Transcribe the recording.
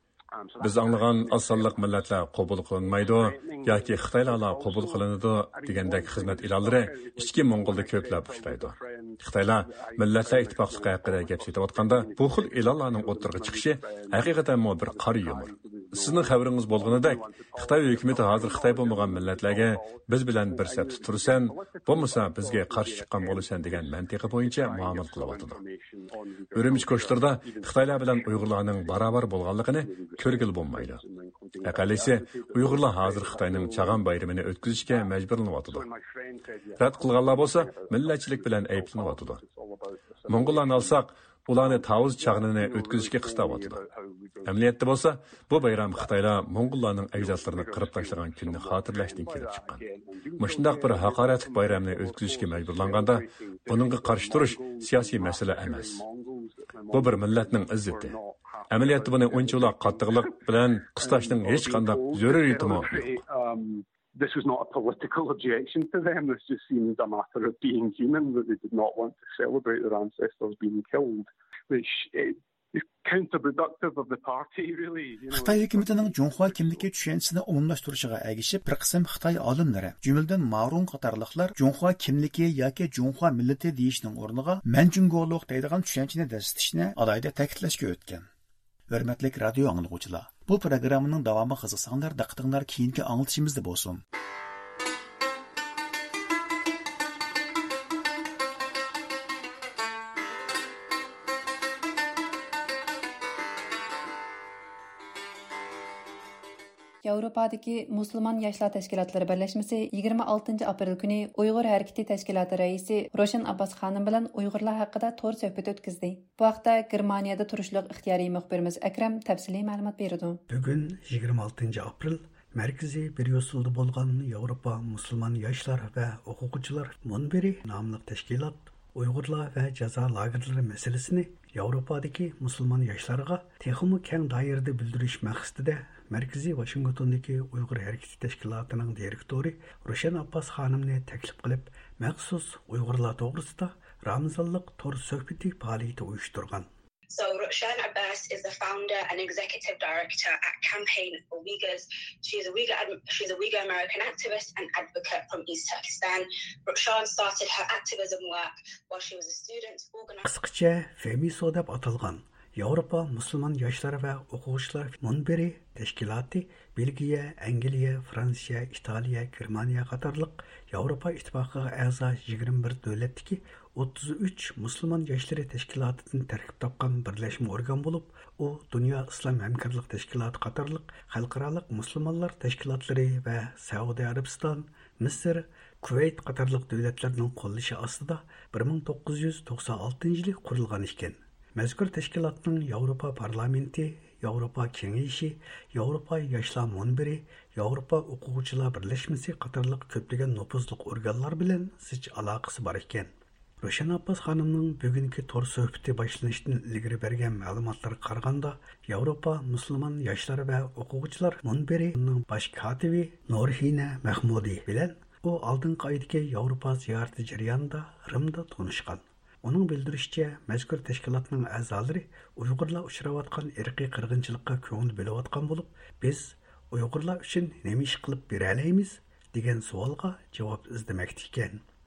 Biz anglagan osonliq millatlar qabul qilinmaydi yoki Xitoylarlar qabul qilinadi degandek xizmat ilonlari ichki mo'ng'ulda ko'plab uchraydi. Xitoylar millatlar ittifoqligi haqida gap ketayotganda bu xil ilonlarning o'tirg'i chiqishi haqiqatan bir qora yumur sizning xabaringiz bo'lganidek xitoy hukumati hozir xitoy bo'lmagan millatlarga biz bilan bir safda tursan, bo'lmasa bizga qarshi chiqqan bo'lasan degan mantiqa bo'yicha muomala qilyotidi urumchi ko'shtirda xitoylar bilan uyg'urlarning barobar bo'lganligini көргілі болмайды. Әқәлесе, ұйғырла hazır Қытайның чаған байрымыны өткізішке мәжбүріліп атыды. Рәт қылғанла болса, милләтчілік білән әйіптініп атыды. Мұңғылан алсақ, ularni тауыз chag'inini o'tkazishga qistayotidu атыды. bo'lsa bu bayram xitoylar mo'ng'ullarning ajdodlarini qirib tashlagan kunni xotirlashdan kelib chiqqan mushundoq bir haqoratli bayramni o'tkazishga majburlanganda buningga qarshi turish siyosiy masala emas bu bir millatning izzati Әмәлиятта буны унчалык каттыклык белән кысташның һеч кандай зөрүритеме юк. This was not a political objection to them. This just seems a matter of being human that they did not want to celebrate their ancestors being killed, which eh, it, Xitay hökumətinin Cunhua kimliki düşüncəsini umumlaşdırışına əgişib bir qism Xitay alimləri, cümlədən Marun qatarlıqlar Cunhua kimliki yoki Cunhua milleti deyişinin orniga Mənjungoluq deyilən düşüncəni dəstişini alayda təkidləşə ötdü. Hörmətli radio anlıqçılar, bu proqramının davamı qiziqsanglar diqqətinglər keyinki anlatışımızda bolsun. Yevropadakı Müslüman Yaşlar Təşkilatları Birləşməsi 26 aprel günü Uyğur Hərəkəti Təşkilatı rəisi Roşan Abbas xanım bilan Uyğurlar haqqında tor söhbət ötküzdi. Bu vaxtda Germaniyada turuşluq ixtiyari müxbirimiz Əkrəm təfsili məlumat verirdi. Bu gün 26 aprel Мәркәзи бер юсылды булган Европа мусульман яшьләр ва хукукчылар монбери намлык тәшкилат Уйгырлар ва жаза лагерлары мәсьәлесен Европадагы мусульман яшьләргә техимы кәң даирдә белдерүш максатында Markaziy Washingtondagi Uyg'ur harakati tashkilotining direktori Rushan Abbas xonimni taklif qilib, maxsus Uyg'urlar to'g'risida Ramazonlik to'r suhbati faoliyati uyushtirgan. So Rushan Abbas is the founder and executive director at Campaign for Uyghurs. She's a Uyghur she's a Uyghur American activist and advocate from East Turkestan. Rushan started her activism work while she was a student organizer. Qisqacha FEMISO deb atalgan Yevropa musulmon yoshlar va o'quvchilar munbiri tashkiloti Belgiya, Angliya, Fransiya, Italiya, Germaniya qatorliq Yevropa ittifoqiga a'zo 21 davlatdagi 33 musulmon yoshlari tashkilotidan tarkib topgan birlashma organ bo'lib, u Dunyo islom hamkorlik tashkiloti qatorliq xalqaro musulmonlar tashkilotlari va Saudiya Arabiston, Misr, Kuvayt qatorliq ostida 1996 yili qurilgan ekan. Мәзгүр тәшкилатның Европа парламенті, Европа кеңейші, Европа яшлар мұнбірі, Европа оқуғычылар бірлешмесі қатарлық көптеген нопызлық органлар білен січ алақысы бар екен. Рошен Аппас ханымның бүгінгі тор сөхбіті башланыштың ілгірі берген мәліматтар қарғанда, Европа мұсылман яшлар вә оқуғычылар мұнбірінің баш катиби Норхина Мәхмуди білен, о алдын қайдыке Европа зиярты жырянда Рымда тонышқан. Оның білдірішче, мәзкүр тәшкілатның әзалары ұйғырла ұшыраватқан әрқи қырғыншылыққа көңіл бөліватқан болып, біз ұйғырла үшін немеш қылып бере әлейміз деген суалға жауап іздемекті екен.